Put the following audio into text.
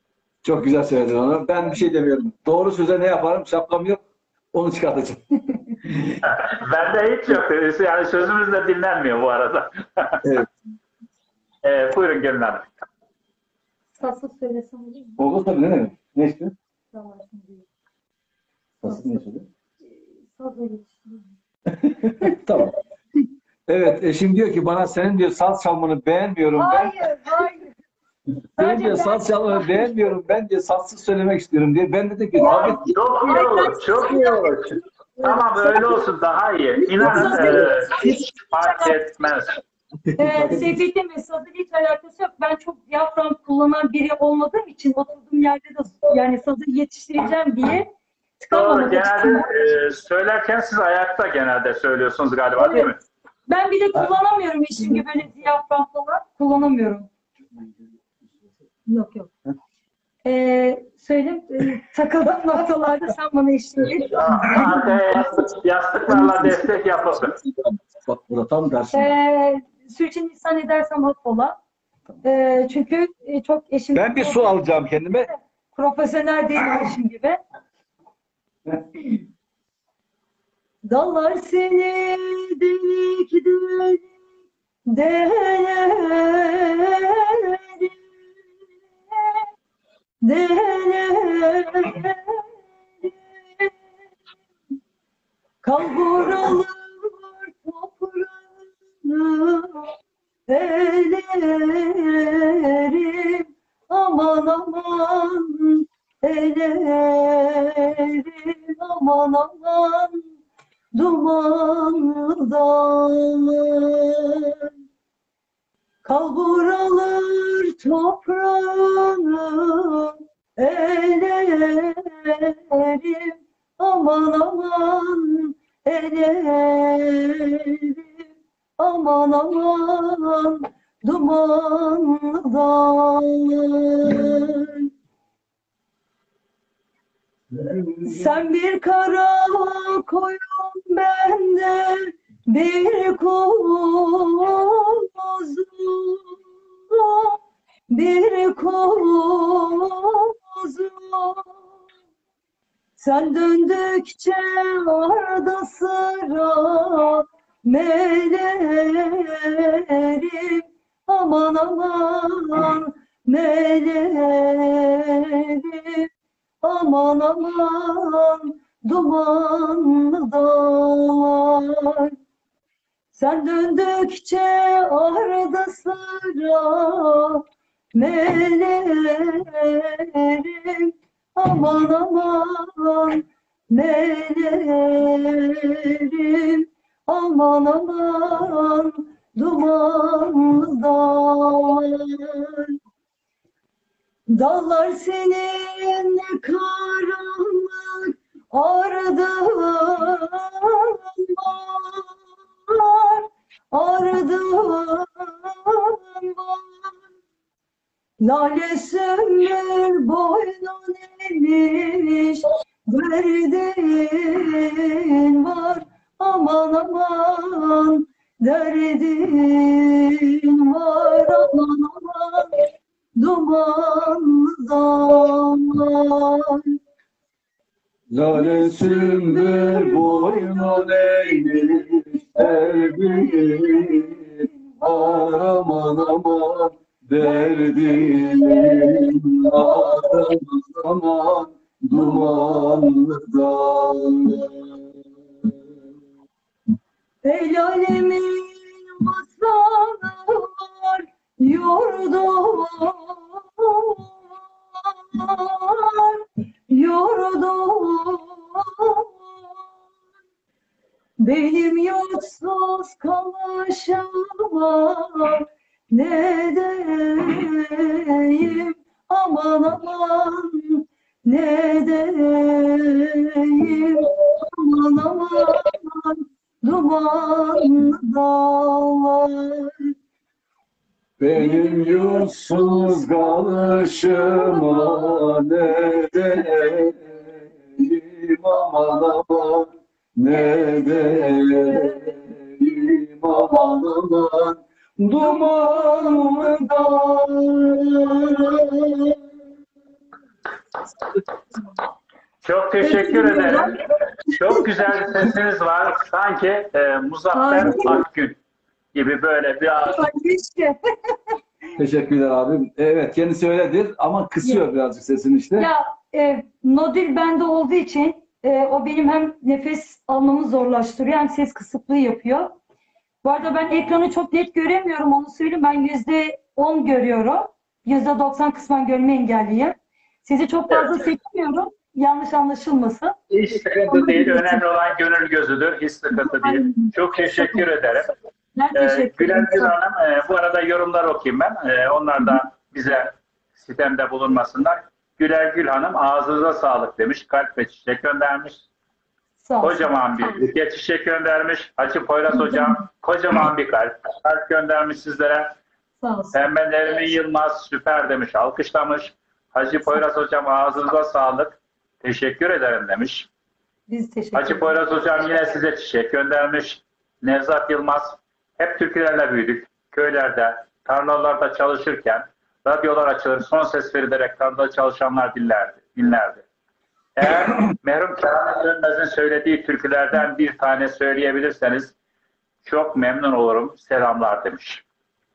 Çok güzel söyledin onu. Ben bir şey demiyorum. Doğru söze ne yaparım? Şapkam yok. Onu çıkartacağım. Bende hiç yok. Yani sözümüz de dinlenmiyor bu arada. Evet. e, buyurun Gönül Hanım. Tatsız söylesem olur mu? Oldu tabii ne demek? Ne istiyorsun? Tamam, şimdi. Nasıl ne istiyorsun? Tamam. Evet eşim diyor ki bana senin diyor saz çalmanı beğenmiyorum. Ben, Hayır, hayır. Sadece diyor ben- saz çalmanı beğenmiyorum. Ben diyor sazsız söylemek istiyorum diye. Ben dedim ki tabii Çok iyi olur. Çok iyi olur. Tamam öyle olsun daha iyi. İnanın e, hiç fark etmez. Ee, Bey sazla hiç alakası yok. Ben çok diyafram kullanan biri olmadığım için oturduğum yerde de yani sazı yetiştireceğim diye Doğru. Genelde e, söylerken siz ayakta genelde söylüyorsunuz galiba değil mi? Ben bir de kullanamıyorum eşim gibi böyle diyafram falan kullanamıyorum. Yok yok. Ee, söyle e, takıldığım noktalarda sen bana eşlik yastıklarla destek yapıldı. bak burada tam karşında. Ee, sürçülisan edersem affola. Ee, çünkü e, çok eşim Ben bir su alacağım kendime. profesyonel değil eşim gibi. Dallar seni delik delik delik delik Kavuralım toprağını elerim. Aman aman elerim aman aman dumanlı dağlar Kalburalır toprağını elerim aman aman elerim aman aman dumanlı sen bir kara koyun bende bir kuzu bir kuzu sen döndükçe arda sıra melerim aman aman melerim aman aman dumanlı dağlar. Sen döndükçe arda sıra melerim aman aman melerim aman aman dumanlı dağlar Dallar senin karanlık ardın var, ardın var. Lale sümbül boynun eğmiş, derdin var, aman aman, derdin var, aman aman, dumanlı dağlar. Lale sümbül boynun eğmiş derdim Aman aman derdim Aman aman dumanlı dağlar El alemin masalı var, yurdu var, yurdu var. Benim yurtsuz kalışıma ne diyeyim? Aman aman. Ne diyeyim? Aman aman. Duman dağlar. Benim yurtsuz kalışıma ne deyim aman aman ne deyim aman aman dumanlı dağlar. Çok teşekkür ederim. Çok güzel bir sesiniz var. Sanki e, Muzaffer. Akgün gibi böyle keşke. Teşekkürler abim. Evet kendisi öyledir ama kısıyor birazcık sesini işte. Ya e, nodül bende olduğu için e, o benim hem nefes almamı zorlaştırıyor hem ses kısıklığı yapıyor. Bu arada ben ekranı çok net göremiyorum onu söyleyeyim. Ben yüzde on görüyorum. Yüzde doksan kısmen görme engelliyim. Sizi çok fazla seçmiyorum. Yanlış anlaşılmasın. hiç sıkıntı değil. Önemli olan gönül gözüdür. Hiç sıkıntı değil. Çok teşekkür ederim. Ben Ee, teşekkür ederim. Hanım, e, bu arada yorumlar okuyayım ben. E, onlar da bize sitemde bulunmasınlar. Güler Gül Hanım ağzınıza sağlık demiş. Kalp ve çiçek göndermiş. Sağ. Kocaman bir buket çiçek göndermiş. Hacı Poyraz Hocam kocaman bir kalp. Kalp göndermiş sizlere. Sağ olsun. Pembe Nermin Yılmaz süper demiş. Alkışlamış. Hacı Poyraz Hocam ağzınıza sağlık. Teşekkür ederim demiş. Biz teşekkür Hacı. Poyraz Hocam yine size çiçek göndermiş. Nevzat Yılmaz, hep türkülerle büyüdük. Köylerde, tarlalarda çalışırken radyolar açılır, son ses verilerek tarlada çalışanlar dinlerdi. dinlerdi. Eğer merhum Kamil Dönmez'in söylediği türkülerden bir tane söyleyebilirseniz çok memnun olurum. Selamlar demiş.